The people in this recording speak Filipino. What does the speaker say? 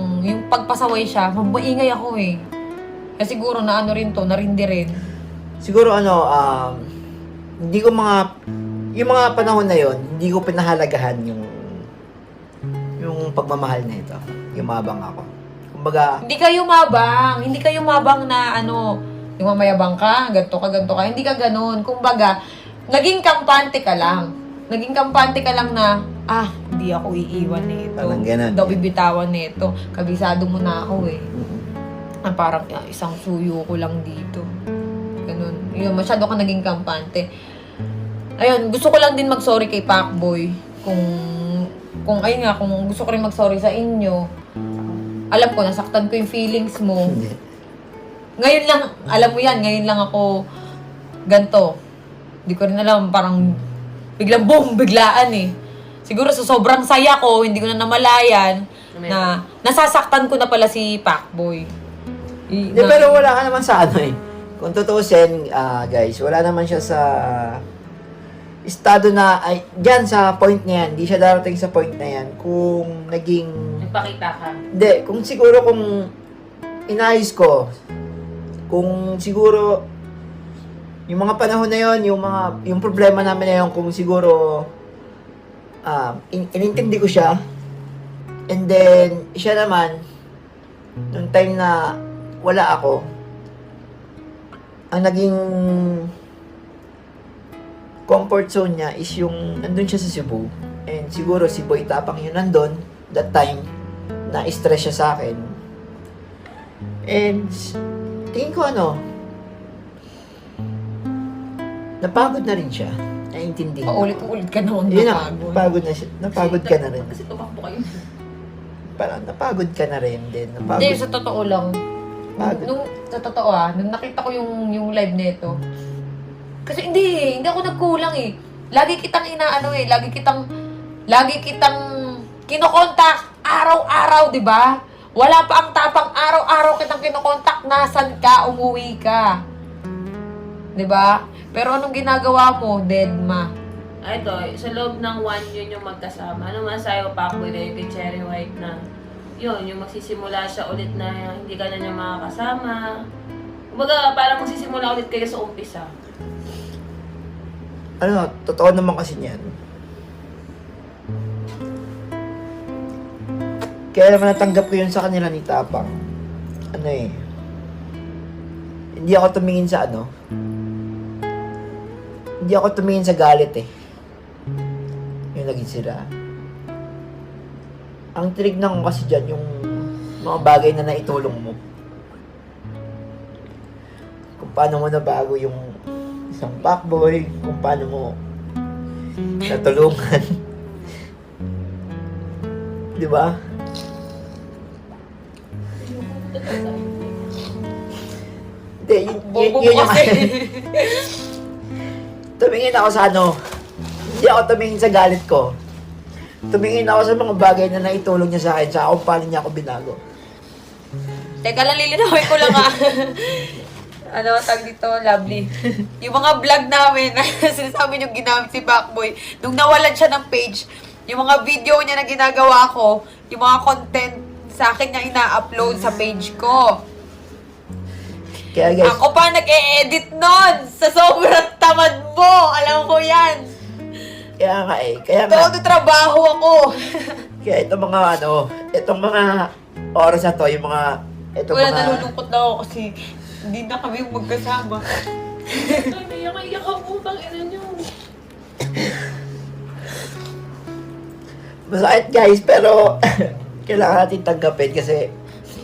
yung pagpasaway siya, mabaingay ako eh. Kasi siguro na ano rin to, narindi rin. Siguro ano, um, hindi ko mga, yung mga panahon na yon hindi ko pinahalagahan yung, yung pagmamahal na ito. Yumabang ako. Kumbaga, Hindi ka yumabang, hindi ka yumabang na ano, yung mamayabang ka, ganto ka, ganto ka. Hindi ka ganun. Kumbaga, naging kampante ka lang. Naging kampante ka lang na, ah, hindi ako iiwan nito. Parang ganun. Ako bibitawan nito. Kabisado mo na ako eh. Ah, parang ah, isang suyo ko lang dito. Ganun. Yun, masyado ka naging kampante. Ayun, gusto ko lang din mag-sorry kay Pacboy. Kung, kung ayun nga, kung gusto ko rin mag-sorry sa inyo. Alam ko, nasaktan ko yung feelings mo. Ngayon lang, alam mo yan, ngayon lang ako ganto. Hindi ko rin alam, parang biglang boom, biglaan eh. Siguro sa sobrang saya ko, hindi ko na namalayan na nasasaktan ko na pala si Pacboy. I- Hindi, na- pero wala ka naman sa ano eh. Kung tutuusin, ah, guys, wala naman siya sa estado na, ay, dyan sa point na yan, hindi siya darating sa point na yan kung naging Nagpakita ka. Hindi, kung siguro kung inayos ko, kung siguro yung mga panahon na yon, yung mga yung problema namin na yon, kung siguro um, in, inintindi ko siya, and then siya naman, nung time na wala ako, ang naging comfort zone niya is yung nandun siya sa Cebu. And siguro si Boy Tapang yun nandun, that time, na-stress siya sa akin. And, tingin ko ano, napagod na rin siya. Naiintindi. Paulit-ulit ka naman Yun na, napagod. napagod na siya. Napagod ka na rin. Kasi tumakbo kayo. Parang napagod ka na rin din. Hindi, Napagod. sa totoo lang. Pagod. Nung, sa totoo ah, nung nakita ko yung, yung live nito, kasi hindi eh, hindi ako nagkulang eh. Lagi kitang inaano eh, lagi kitang, lagi kitang kinokontak araw-araw, di ba? Wala pa ang tapang araw-araw kitang kinokontak, nasan ka, umuwi ka. Di ba? Pero anong ginagawa mo, deadma? Ah, ito, sa loob ng one yun yung magkasama. Ano masayo pa ako yung kay Cherry White na yun, yung magsisimula siya ulit na hindi ka na niya makakasama. Kumbaga, parang magsisimula ulit kayo sa umpisa. Ano, totoo naman kasi niyan. Kaya naman natanggap ko yun sa kanila ni Tapang. Ano eh. Hindi ako tumingin sa ano. Hindi ako tumingin sa galit eh. Yung naging sila. Ang tinignan ko kasi dyan yung mga bagay na naitulong mo. Kung paano mo nabago yung isang backboy, kung paano mo natulungan. Di ba? Hindi, yun, yun, yun kasi. tumingin ako sa ano, hindi ako tumingin sa galit ko. Tumingin ako sa mga bagay na naitulong niya sa akin, sa kung paano niya ako binago. Teka lang, lilinawin ko lang ah. ano, tag dito, lovely. yung mga vlog namin, sinasabi yung ginamit si Backboy, nung nawalan siya ng page, yung mga video niya na ginagawa ko, yung mga content sa akin niya ina-upload sa page ko. Kaya guys, Ako pa nag-e-edit nun sa sobrang tamad mo. Alam ko yan. kaya nga eh, kaya nga, Todo trabaho ako. kaya itong mga ano, itong mga oras na to, yung mga, itong Wala, mga, nalulungkot na ako kasi hindi na kami magkasama. Ito, naiyak iyak ang utang ina niyo. masakit guys, pero kailangan natin tanggapin kasi